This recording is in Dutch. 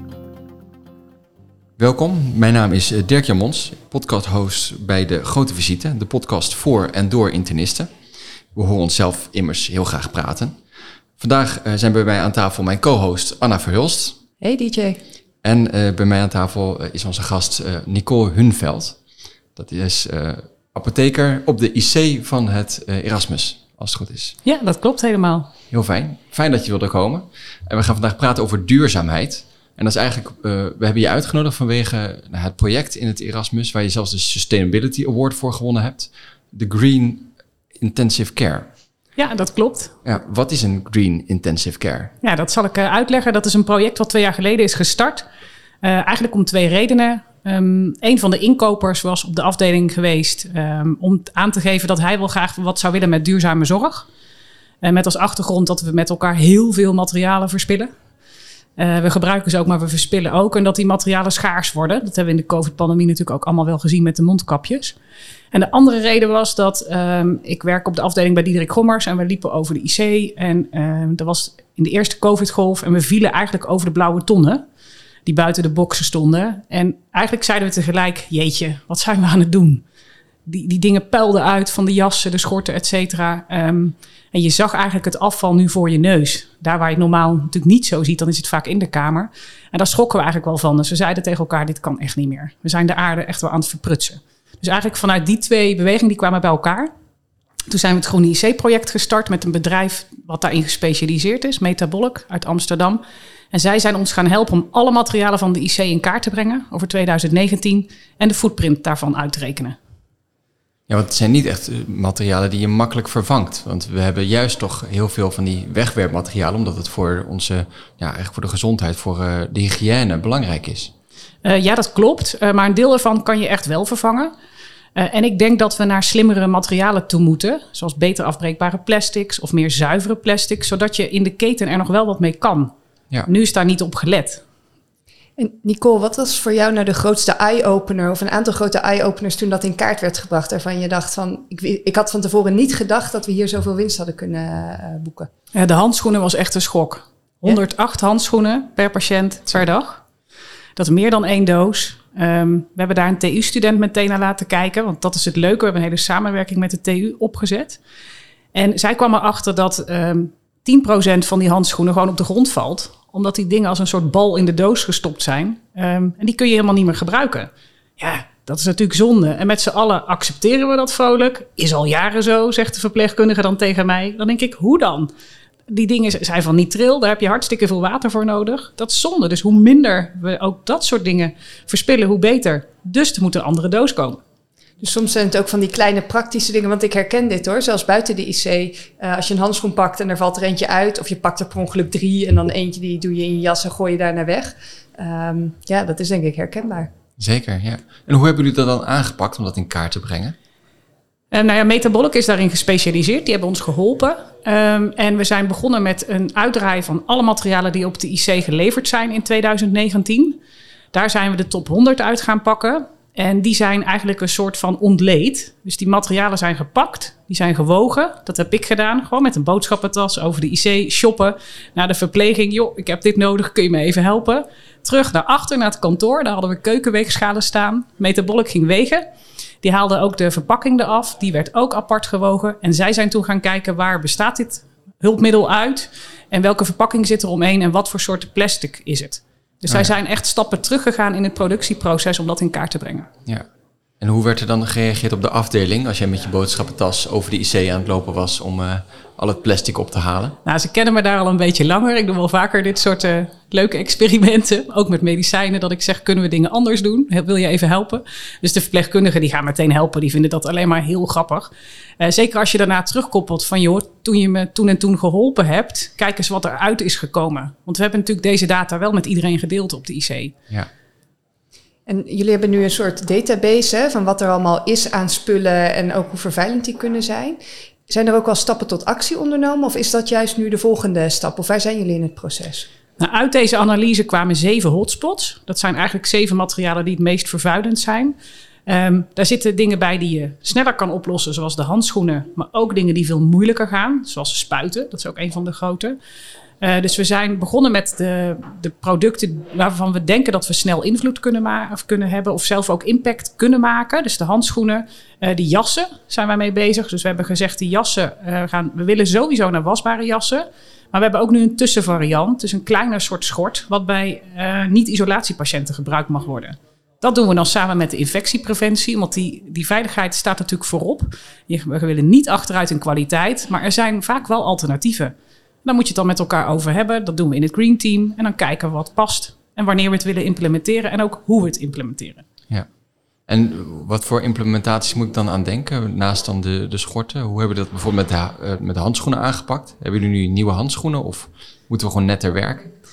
Welkom, mijn naam is eh, Dirk Jamons, podcast-host bij De Grote Visite, de podcast voor en door internisten. We horen onszelf immers heel graag praten. Vandaag eh, zijn bij mij aan tafel mijn co-host Anna Verhulst. Hey DJ. En uh, bij mij aan tafel is onze gast uh, Nicole Hunveld. Dat is apotheker op de IC van het Erasmus, als het goed is. Ja, dat klopt helemaal. Heel fijn. Fijn dat je wilde komen. En we gaan vandaag praten over duurzaamheid. En dat is eigenlijk, we hebben je uitgenodigd vanwege nou, het project in het Erasmus, waar je zelfs de Sustainability Award voor gewonnen hebt. De Green Intensive Care. Ja, dat klopt. Ja, wat is een Green Intensive Care? Ja, dat zal ik uitleggen. Dat is een project wat twee jaar geleden is gestart. Uh, eigenlijk om twee redenen. Um, een van de inkopers was op de afdeling geweest um, om aan te geven dat hij wel graag wat zou willen met duurzame zorg. Uh, met als achtergrond dat we met elkaar heel veel materialen verspillen. Uh, we gebruiken ze ook, maar we verspillen ook. En dat die materialen schaars worden. Dat hebben we in de COVID-pandemie natuurlijk ook allemaal wel gezien met de mondkapjes. En de andere reden was dat um, ik werk op de afdeling bij Diederik Gommers en we liepen over de IC. En dat was in de eerste COVID-golf en we vielen eigenlijk over de blauwe tonnen die buiten de boksen stonden. En eigenlijk zeiden we tegelijk, jeetje, wat zijn we aan het doen? Die, die dingen peilden uit van de jassen, de schorten, et cetera. Um, en je zag eigenlijk het afval nu voor je neus. Daar waar je het normaal natuurlijk niet zo ziet, dan is het vaak in de kamer. En daar schrokken we eigenlijk wel van. Dus we zeiden tegen elkaar, dit kan echt niet meer. We zijn de aarde echt wel aan het verprutsen. Dus eigenlijk vanuit die twee bewegingen, die kwamen bij elkaar. Toen zijn we het Groene IC-project gestart met een bedrijf wat daarin gespecialiseerd is, Metabolic uit Amsterdam. En zij zijn ons gaan helpen om alle materialen van de IC in kaart te brengen over 2019 en de footprint daarvan uit te rekenen. Ja, want het zijn niet echt materialen die je makkelijk vervangt. Want we hebben juist toch heel veel van die wegwerpmaterialen, omdat het voor onze, ja, eigenlijk voor de gezondheid, voor uh, de hygiëne belangrijk is. Uh, ja, dat klopt. Uh, maar een deel ervan kan je echt wel vervangen. Uh, en ik denk dat we naar slimmere materialen toe moeten, zoals beter afbreekbare plastics of meer zuivere plastics, zodat je in de keten er nog wel wat mee kan. Ja. Nu is daar niet op gelet. En Nicole, wat was voor jou nou de grootste eye-opener of een aantal grote eye-openers toen dat in kaart werd gebracht? Waarvan je dacht van, ik, ik had van tevoren niet gedacht dat we hier zoveel winst hadden kunnen uh, boeken. Ja, de handschoenen was echt een schok. 108 ja? handschoenen per patiënt per dag. Dat is meer dan één doos. Um, we hebben daar een TU-student meteen naar laten kijken, want dat is het leuke. We hebben een hele samenwerking met de TU opgezet. En zij kwam erachter dat um, 10% van die handschoenen gewoon op de grond valt. Omdat die dingen als een soort bal in de doos gestopt zijn. Um, en die kun je helemaal niet meer gebruiken. Ja, dat is natuurlijk zonde. En met z'n allen accepteren we dat vrolijk. Is al jaren zo, zegt de verpleegkundige dan tegen mij. Dan denk ik, hoe dan? Die dingen zijn van nitril, daar heb je hartstikke veel water voor nodig. Dat is zonde. Dus hoe minder we ook dat soort dingen verspillen, hoe beter. Dus er moet een andere doos komen. Dus soms zijn het ook van die kleine praktische dingen, want ik herken dit hoor. Zelfs buiten de IC, uh, als je een handschoen pakt en er valt er eentje uit, of je pakt er per ongeluk drie en dan eentje die doe je in je jas en gooi je daar naar weg. Um, ja, dat is denk ik herkenbaar. Zeker, ja. En hoe hebben jullie dat dan aangepakt om dat in kaart te brengen? Uh, nou ja, Metabolic is daarin gespecialiseerd. Die hebben ons geholpen. Um, en we zijn begonnen met een uitdraaien van alle materialen die op de IC geleverd zijn in 2019. Daar zijn we de top 100 uit gaan pakken. En die zijn eigenlijk een soort van ontleed. Dus die materialen zijn gepakt, die zijn gewogen. Dat heb ik gedaan, gewoon met een boodschappentas over de IC shoppen. Naar de verpleging, joh, ik heb dit nodig, kun je me even helpen? Terug naar achter, naar het kantoor, daar hadden we keukenweegschalen staan. Metabolic ging wegen. Die haalde ook de verpakking eraf, die werd ook apart gewogen. En zij zijn toen gaan kijken, waar bestaat dit hulpmiddel uit? En welke verpakking zit er omheen en wat voor soort plastic is het? Dus zij zijn echt stappen teruggegaan in het productieproces om dat in kaart te brengen. Ja. En hoe werd er dan gereageerd op de afdeling als jij met je boodschappentas over de IC aan het lopen was om uh, al het plastic op te halen? Nou, ze kennen me daar al een beetje langer. Ik doe wel vaker dit soort uh, leuke experimenten. Ook met medicijnen, dat ik zeg, kunnen we dingen anders doen? Wil je even helpen? Dus de verpleegkundigen die gaan meteen helpen. Die vinden dat alleen maar heel grappig. Uh, zeker als je daarna terugkoppelt van, joh, toen je me toen en toen geholpen hebt, kijk eens wat eruit is gekomen. Want we hebben natuurlijk deze data wel met iedereen gedeeld op de IC. Ja. En jullie hebben nu een soort database van wat er allemaal is aan spullen en ook hoe vervuilend die kunnen zijn. Zijn er ook al stappen tot actie ondernomen of is dat juist nu de volgende stap? Of waar zijn jullie in het proces? Nou, uit deze analyse kwamen zeven hotspots. Dat zijn eigenlijk zeven materialen die het meest vervuilend zijn. Um, daar zitten dingen bij die je sneller kan oplossen, zoals de handschoenen, maar ook dingen die veel moeilijker gaan, zoals spuiten. Dat is ook een van de grote. Uh, dus we zijn begonnen met de, de, producten waarvan we denken dat we snel invloed kunnen, kunnen hebben, of zelf ook impact kunnen maken. Dus de handschoenen, uh, de jassen zijn wij mee bezig. Dus we hebben gezegd, die jassen uh, gaan, we willen sowieso naar wasbare jassen. Maar we hebben ook nu een tussenvariant, dus een kleiner soort schort, wat bij niet-isolatiepatiënten gebruikt mag worden. Dat doen we dan samen met de infectiepreventie, want die, die veiligheid staat natuurlijk voorop. We willen niet achteruit in kwaliteit, maar er zijn vaak wel alternatieven. Dan moet je het dan met elkaar over hebben. Dat doen we in het Green Team. En dan kijken wat past en wanneer we het willen implementeren en ook hoe we het implementeren. Ja. En wat voor implementaties moet ik dan aan denken, naast dan de, de schorten? Hoe hebben we dat bijvoorbeeld met de, uh, met de handschoenen aangepakt? Hebben jullie nu nieuwe handschoenen of moeten we gewoon netter werken?